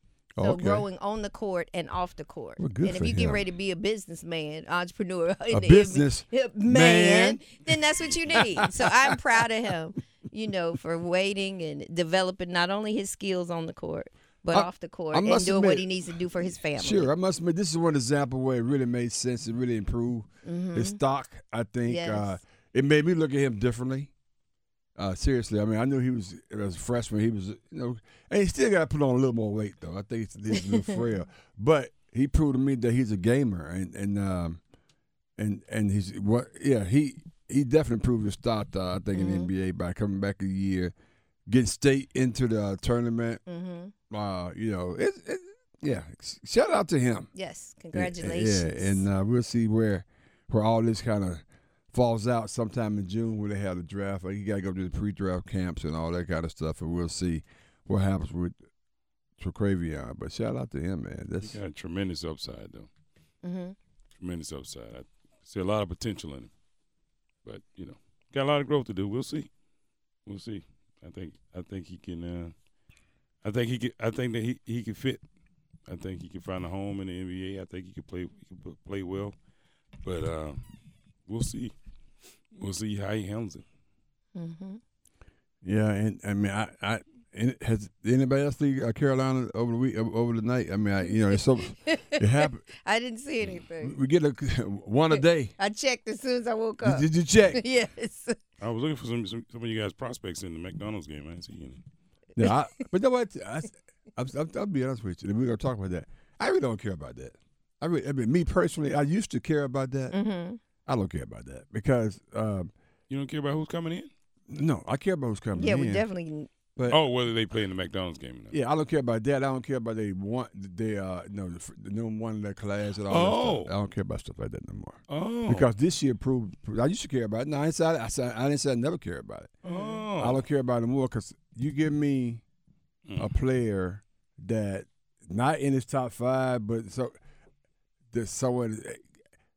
Oh, okay. growing on the court and off the court. Well, good and for if you get him. ready to be a businessman, entrepreneur, in a the NBA business. man, man. then that's what you need. so I'm proud of him, you know, for waiting and developing not only his skills on the court, but I- off the court I and doing must what admit- he needs to do for his family. Sure, I must admit this is one example where it really made sense. It really improved Mm-hmm. his stock. I think Yes. uh, it made me look at him differently. Uh, seriously, I mean, I knew he was as a freshman. He was, you know, and he still got to put on a little more weight though. I think he's, he's a little frail, but he proved to me that he's a gamer and and um, and and he's what? Yeah, he he definitely proved his stock. Uh, I think Mm-hmm. in the NBA by coming back a year, getting state into the uh, tournament. Mm-hmm. Uh, you know, it, it, yeah. Shout out to him. Yes, Yeah, congratulations. Yeah, and uh, we'll see where where all this kind of falls out sometime in June when they have the draft. Like you got to go to the pre-draft camps and all that kind of stuff, and we'll see what happens with Traquavion. But shout out to him, man. That's He got a tremendous upside, though. Mhm. Tremendous upside. I see a lot of potential in him, but you know, got a lot of growth to do. We'll see. We'll see. I think. I think he can. Uh, I think he can. I think that he, he can fit. I think he can find a home in the NBA. I think he can play. He can p- play well, but uh, we'll see. We'll see how he handles it. Mm-hmm. yeah. And I mean, I. I and has anybody else see uh, Carolina over the week over the night? I mean, I, you know, it's so it happened. I didn't see anything. We get a, one a day. I checked as soon as I woke Did, up. did you check? yes. I was looking for some some, some of you guys' prospects in the McDonald's game. I didn't see any. Yeah, I, but you know what? I, I'm, I'm, I'll be honest with you. and We're gonna talk about that. I really don't care about that. I, really, I mean, me personally, I used to care about that. Mm-hmm. I don't care about that because um, You don't care about who's coming Uh, in? no, I care about who's coming. Yeah, in, we definitely. But Oh, whether they play in the McDonald's game or not. yeah, I don't care about that. I don't care about they want they uh no the, fr- the new one in their class and all. that Oh. stuff. I don't care about stuff like that no more. Oh. Because this year proved I used to care about it. No, I didn't say I, I, said- I didn't say I never care about it. oh. I don't care about it more because you give me a player that not in his top five, but so that someone